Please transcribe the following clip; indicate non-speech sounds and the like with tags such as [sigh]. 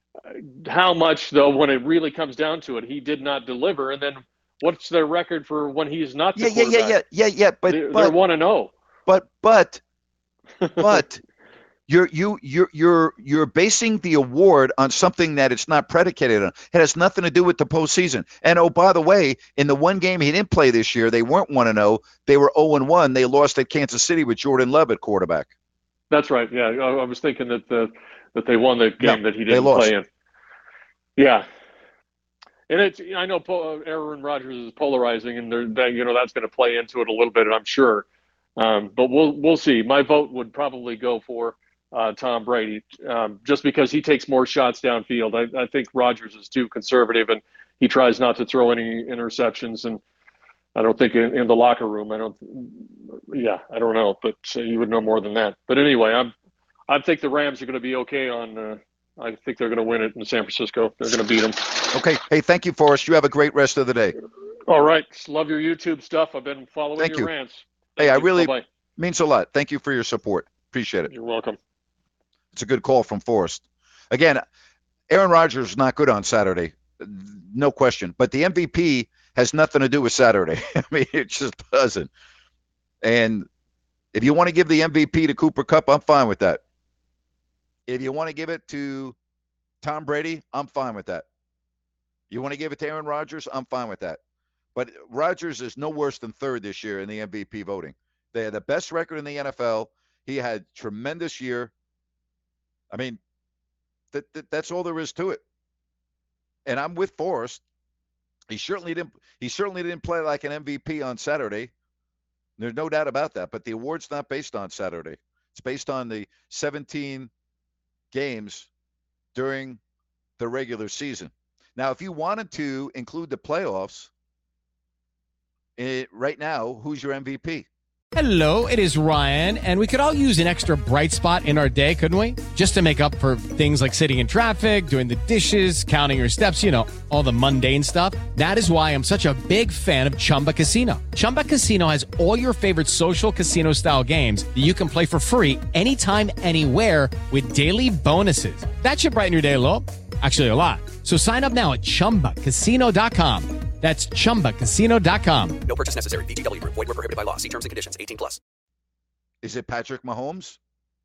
uh, how much though when it really comes down to it, he did not deliver. And then what's their record for when he's not Yeah, yeah, yeah, yeah, yeah, yeah. But They're, but they're one and zero. but but [laughs] but you're you you're you're you're basing the award on something that it's not predicated on. It has nothing to do with the postseason. And oh, by the way, in the one game he didn't play this year, they weren't one and zero. They were zero and one. They lost at Kansas City with Jordan Love at quarterback. That's right. Yeah, I, I was thinking that the that they won the game that he didn't play in. Yeah, and it's I know po- Aaron Rodgers is polarizing, and they're, that you know that's going to play into it a little bit, I'm sure. Um, but we'll we'll see. My vote would probably go for uh, Tom Brady, um, just because he takes more shots downfield. I, I think Rodgers is too conservative, and he tries not to throw any interceptions, and I don't think in, in the locker room. I don't. Yeah, I don't know, but uh, you would know more than that. But anyway, I'm. I think the Rams are going to be okay on. Uh, I think they're going to win it in San Francisco. They're going to beat them. Okay. Hey, thank you, Forrest. You have a great rest of the day. All right. Love your YouTube stuff. I've been following Thank your you. rants. Hey, Thank I you. really Bye-bye. means a lot. Thank you for your support. Appreciate it. You're welcome. It's a good call from Forrest. Again, Aaron Rodgers is not good on Saturday, no question. But the MVP has nothing to do with Saturday. [laughs] I mean, it just doesn't. And if you want to give the MVP to Cooper Kupp, I'm fine with that. If you want to give it to Tom Brady, I'm fine with that. You want to give it to Aaron Rodgers, I'm fine with that. But Rodgers is no worse than third this year in the MVP voting. They had the best record in the NFL. He had tremendous year. I mean, that, that that's all there is to it. And I'm with Forrest. He certainly didn't. He certainly didn't play like an MVP on Saturday. There's no doubt about that. But the award's not based on Saturday. It's based on the 17 games during the regular season. Now, if you wanted to include the playoffs, it, right now, who's your MVP? Hello, it is Ryan, and we could all use an extra bright spot in our day, couldn't we? Just to make up for things like sitting in traffic, doing the dishes, counting your steps, you know, all the mundane stuff. That is why I'm such a big fan of Chumba Casino. Chumba Casino has all your favorite social casino style games that you can play for free anytime, anywhere with daily bonuses. That should brighten your day a little. Actually, a lot. So sign up now at chumbacasino.com. That's chumbacasino.com. No purchase necessary. VGW Group. Void were prohibited by law. See terms and conditions. 18 plus. Is it Patrick Mahomes?